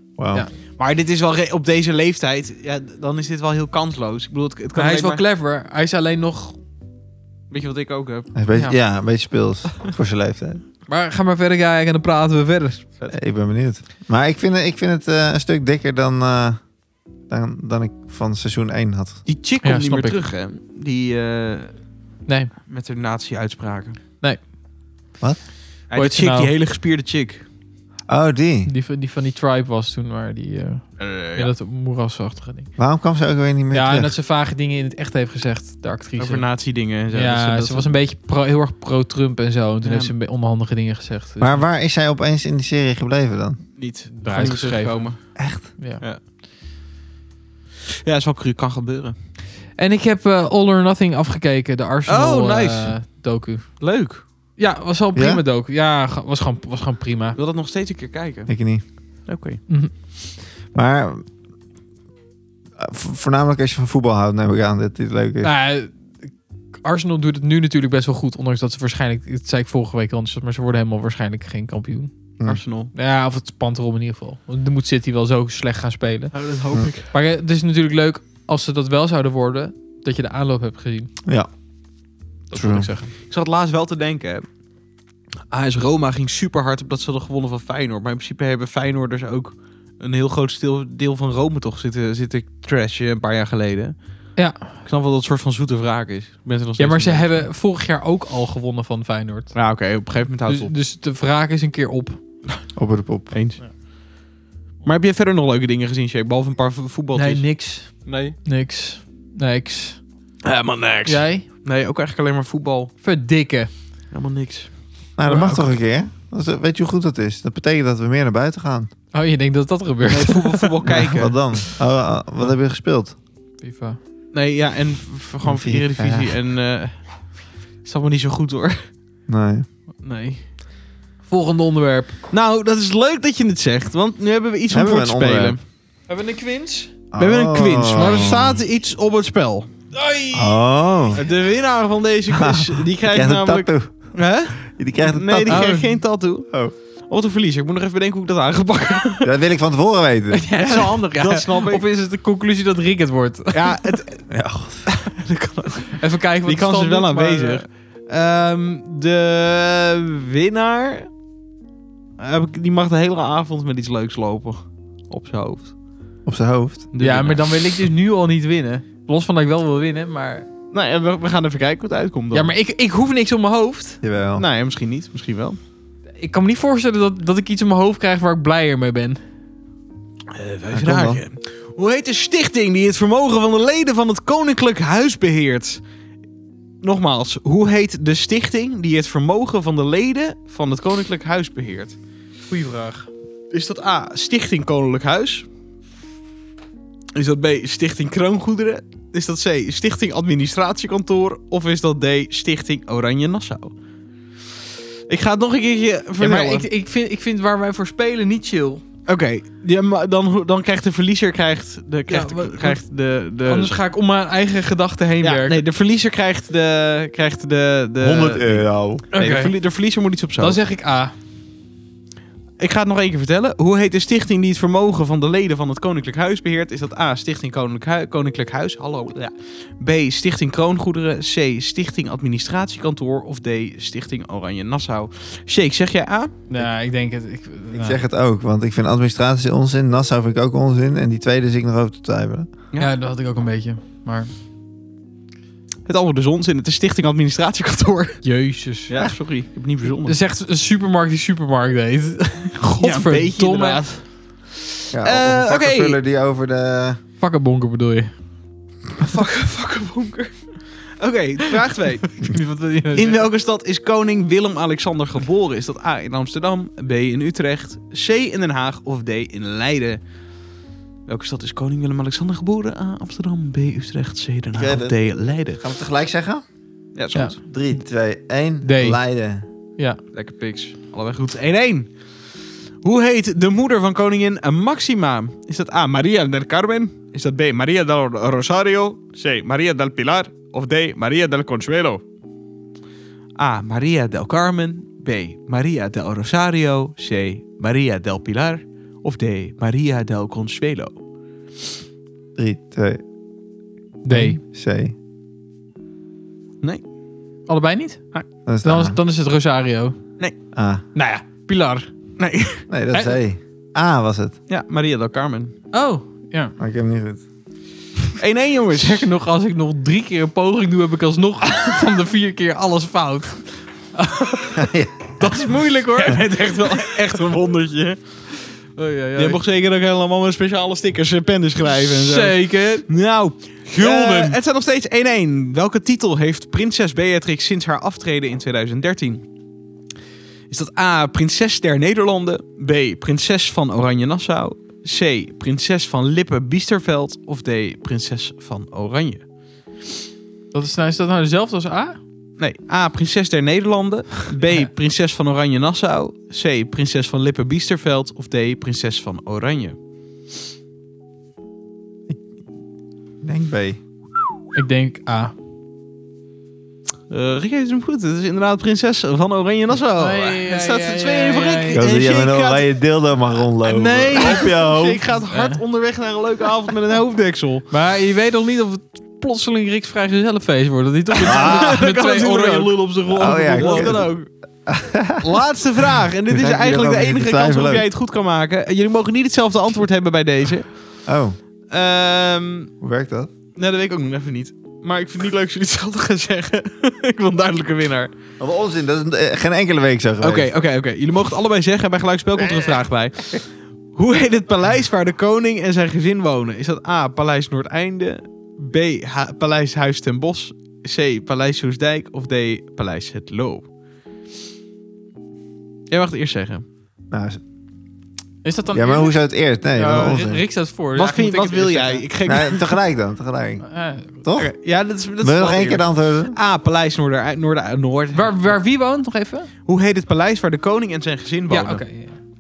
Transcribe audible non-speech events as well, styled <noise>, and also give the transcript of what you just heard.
Wow. Ja. Maar dit is wel re- op deze leeftijd, ja, d- dan is dit wel heel kansloos. Ik bedoel, het, het kan Maar hij is wel alleen clever. Hij is alleen nog... maar- Weet je wat ik ook heb? Een beetje, Ja. ja. een beetje speels. voor zijn leeftijd. Maar ga maar verder kijken en dan praten we verder. Ik ben benieuwd. Maar ik vind, ik vind het eh, een stuk dikker dan, eh, dan, dan ik van seizoen 1 had. Die chick Ja, komt niet snap meer ik. terug, hè? Die eh, Nee. met haar nazi-uitspraken. Nee. Wat? Ja, Hoe die heet ze chick, nou? die hele gespierde chick. Oh, die. Die, van- die van die tribe was toen, maar die... eh, ja. ja. dat moerasachtige ding. Waarom kwam ze ook weer niet meer Ja, en terug? dat ze vage dingen in het echt heeft gezegd, de actrice. Over nazi-dingen en zo. Dat ja, dat ze was een beetje pro- heel erg pro-Trump en zo. En toen Ja. heeft ze een beetje onhandige dingen gezegd. Dus Maar waar is zij opeens in die serie gebleven dan? niet eruit geschreven. teruggekomen. ja. Ja, is wel cru, kan gebeuren. En ik heb eh, All or Nothing afgekeken, de Arsenal Oh, oh, nice. docu. Leuk. Ja, was wel een prima Ja? docu. Ja, ge- was gewoon, was gewoon prima. Ik wil dat nog steeds een keer kijken. Ik niet. Oké. Maar eh, vo- voornamelijk als je van voetbal houdt, neem ik aan dat dit leuk is. Nou, eh, Arsenal doet het nu natuurlijk best wel goed. Ondanks dat ze waarschijnlijk, dat zei ik vorige week al, anders, maar ze worden helemaal waarschijnlijk geen kampioen. Hm. Arsenal. Ja, of het pand erom in ieder geval. Want dan moet City wel zo slecht gaan spelen. Oh, dat hoop Hm. ik. Maar eh, het is natuurlijk leuk als ze dat wel zouden worden, dat je de aanloop hebt gezien. Ja. Dat True. wil ik zeggen. Ik zat laatst wel te denken. hè. AS Roma ging super hard op dat ze hadden gewonnen van Feyenoord. Maar in principe hebben Feyenoorders ook een heel groot stil- deel van Rome toch zitten, zitten trashen een paar jaar geleden. Ja. Ik snap wel dat het een soort van zoete wraak is. Ik ben er nog Ja, steeds maar ze niet- hebben vorig jaar ook al gewonnen van Feyenoord. Nou oké, op een gegeven moment houdt Dus, het op. dus de vraag is een keer op. Op de pop. Eens. Maar heb je verder nog leuke dingen gezien, Shake? Behalve een paar vo- voetbaltjes? Nee, niks. nee. Niks. Niks. Helemaal niks. Jij? Nee, ook eigenlijk alleen maar voetbal. Verdikken. Helemaal niks. Nou, dat Maar mag ook- toch een keer? Dat is- eh, weet je hoe goed dat is? Dat betekent dat we meer naar buiten gaan. Oh, je denkt dat dat gebeurt? Nee, voetbal, <laughs> voetbal kijken. <laughs> Wat dan? Oh, oh, wat heb je gespeeld? FIFA. Nee, ja, en v- gewoon voor Eredivisie. En eh is allemaal niet zo goed, hoor. Nee. Nee. Volgende onderwerp. Nou, dat is leuk dat je het zegt, want nu hebben we iets om Hebben voor we te een spelen. onderwerp? Hebben we een quins? We hebben een quiz, maar er Oh. staat iets op het spel. Oh. De winnaar van <laughs> deze quiz, die Die krijgt krijgt een namelijk... tattoo. Hè? Die krijgt een Nee, die tattoo. krijgt geen tattoo. Oh. Of de verliezer. Ik moet nog even bedenken hoe ik dat aangepakt heb. Dat wil ik van tevoren weten. <laughs> Ja, dat is wel handig. Ja. Dat snap ik. Of is het de conclusie dat Rick het <laughs> wordt? Ja, het, Ja, god. <laughs> Even kijken wat die de kans is stand wel doet, maar, aanwezig. eh, Ehm, de winnaar... eh, heb ik- Die mag de hele avond met iets leuks lopen. Op zijn hoofd. Op zijn hoofd. De ja, winnaar. maar dan wil ik dus nu al niet winnen. Los van dat ik wel wil winnen, maar... Nou, ja, we, we gaan even kijken hoe het uitkomt dan. Ja, maar ik, ik hoef niks op mijn hoofd. Jawel. Nou ja, misschien niet. Misschien wel. Ik kan me niet voorstellen dat, dat ik iets op mijn hoofd krijg waar ik blijer mee ben. Wij kom Eh, vragen. Hoe heet de stichting die het vermogen van de leden van het Koninklijk Huis beheert? Nogmaals, hoe heet de stichting die het vermogen van de leden van het Koninklijk Huis beheert? Goeie vraag. Is dat A, Stichting Koninklijk Huis? Is dat B, Stichting Kroongoederen? Is dat C, Stichting Administratiekantoor? Of is dat D, Stichting Oranje Nassau? Ik ga het nog een keertje Ja, vertellen. maar ik, ik, vind, ik vind waar wij voor spelen niet chill. Oké, ja, maar dan, dan krijgt de verliezer krijgt de, krijgt, Ja, wa- krijgt de, de Anders ga ik om mijn eigen gedachten heen ja, werken. nee, de verliezer krijgt de krijgt de, de 100 euro. Nee, de, Oké. verlie- de verliezer moet iets op Dan zout. zeg ik A. Ik ga het nog één keer vertellen. Hoe heet de stichting die het vermogen van de leden van het Koninklijk Huis beheert? Is dat A, Stichting Koninklijk, Hui- Koninklijk Huis? Hallo. Ja. B, Stichting Kroongoederen. C, Stichting Administratiekantoor. Of D, Stichting Oranje Nassau. Shake, zeg jij A? Nou, ik denk het. Ik, Ik zeg het ook, want ik vind administratie onzin. Nassau vind ik ook onzin. En die tweede zit ik nog over te twijfelen. ja. dat had ik ook een beetje. Maar... Het antwoord is onzin. Het is Stichting Administratiekantoor. <laughs> Jezus. Ja, sorry. Ik heb het niet verzonnen. Dat is echt een supermarkt die supermarkt heet. Ja, een beetje Godverdomme. inderdaad. Ja, Eh, of een oké. vakkenvuller die over de... Vakkenbonken bedoel je? Vakkenbonker. Oké, vraag 2. Ik weet niet wat wil je nou In zeggen. welke stad is koning Willem-Alexander geboren? Is dat A in Amsterdam, B in Utrecht, C in Den Haag of D in Leiden? Welke stad is koning Willem-Alexander geboren? A Amsterdam, B Utrecht, C Den weet Haag of het. D Leiden? Gaan we tegelijk zeggen? Ja, soms. 3, 2, 1. D. Leiden. Ja. Lekker piks. Allebei goed. 1-1. Hoe heet de moeder van koningin Maxima? Is dat A. Maria del Carmen? Is dat B. Maria del Rosario? C. Maria del Pilar? Of D. Maria del Consuelo? A. Maria del Carmen. B. Maria del Rosario. C. Maria del Pilar. Of D. Maria del Consuelo? 3, 2, D. C. Allebei niet? Dan is Dan dat is, dan is het Rosario. A. Nou ja, Pilar. Nee. <laughs> Nee, dat is C. A was het. Ja, Maria del Carmen. Oh, ja. Maar ik heb hem niet goed. 1-1 jongens. Sterker nog, als ik nog drie keer een poging doe, heb ik alsnog van de vier keer alles fout. Dat is moeilijk hoor. Het bent echt wel echt een wondertje. Oh, ja, ja. Je mocht zeker ook helemaal met speciale stickers en pennen schrijven en zo. Zeker. Nou, Gulden. eh, het staat nog steeds 1-1. Welke titel heeft prinses Beatrix sinds haar aftreden in 2013? Is dat A. Prinses der Nederlanden? B. Prinses van Oranje-Nassau? C. Prinses van Lippe-Biesterveld? Of D. Prinses van Oranje? Dat is, nou, is dat nou dezelfde als A? Nee, A. Prinses der Nederlanden? <laughs> B. Prinses van Oranje-Nassau? C. Prinses van Lippe-Biesterveld? Of D. Prinses van Oranje? Ik denk B. Ik denk A. Eh Rick heeft hem goed. Het is inderdaad prinses van Oranje-Nassau. Hey, hey, het staat 2-1 hey, voor hey, Rick. hey. Ik hoop En dat jij Shake met een gaat- oranje dildo mag rondlopen. Nee. <laughs> Op je hoofd. Ik ga het hard onderweg naar een leuke avond met een <laughs> hoofddeksel. Maar je weet nog niet of het plotseling Riks vrijgezellenfeest wordt. Dat die toch met, met twee natuurlijk oranje ook. lullen op zijn rol. Oh ja, dat klopt. kan ook. <laughs> Laatste vraag. En dit Dan is ga ik eigenlijk de hier ook enige over kans waarop twijfelen. jij het goed kan maken. Eh, Jullie mogen niet hetzelfde antwoord hebben bij deze. Oh, Ehm, hoe werkt dat? nou, dat weet ik ook nog even niet. Maar ik vind het niet leuk als jullie hetzelfde gaan zeggen. <laughs> ik wil een duidelijke winnaar. Wat onzin, dat is eh, geen enkele week zo geweest. Oké, oké, oké. Jullie mogen het allebei zeggen. en Bij gelijkspel komt er een vraag bij. Hoe heet het paleis waar de koning en zijn gezin wonen? Is dat A. Paleis Noordeinde, B. Ha- Paleis Huis ten Bosch, C. Paleis Soesdijk of D. Paleis Het Loo? Jij mag het eerst zeggen. Nou, Is dat dan... ja, maar hoe zou het eerst? Nee, Ja, wat een Rick- onzin. Rick staat voor. dus wat vind, eigenlijk wat moet ik wil jij? het Ik eerst geef Nee, tegelijk dan, tegelijk. zeggen. Eh, Toch? Oké, Ja, dat is, dat is Wil je nog wel één keer de eerlijk. antwoorden? A. Paleis Noorder, Noorder, Noord. waar, waar wie woont? Nog even? Hoe heet het paleis waar de koning en zijn gezin wonen? Ja, oké.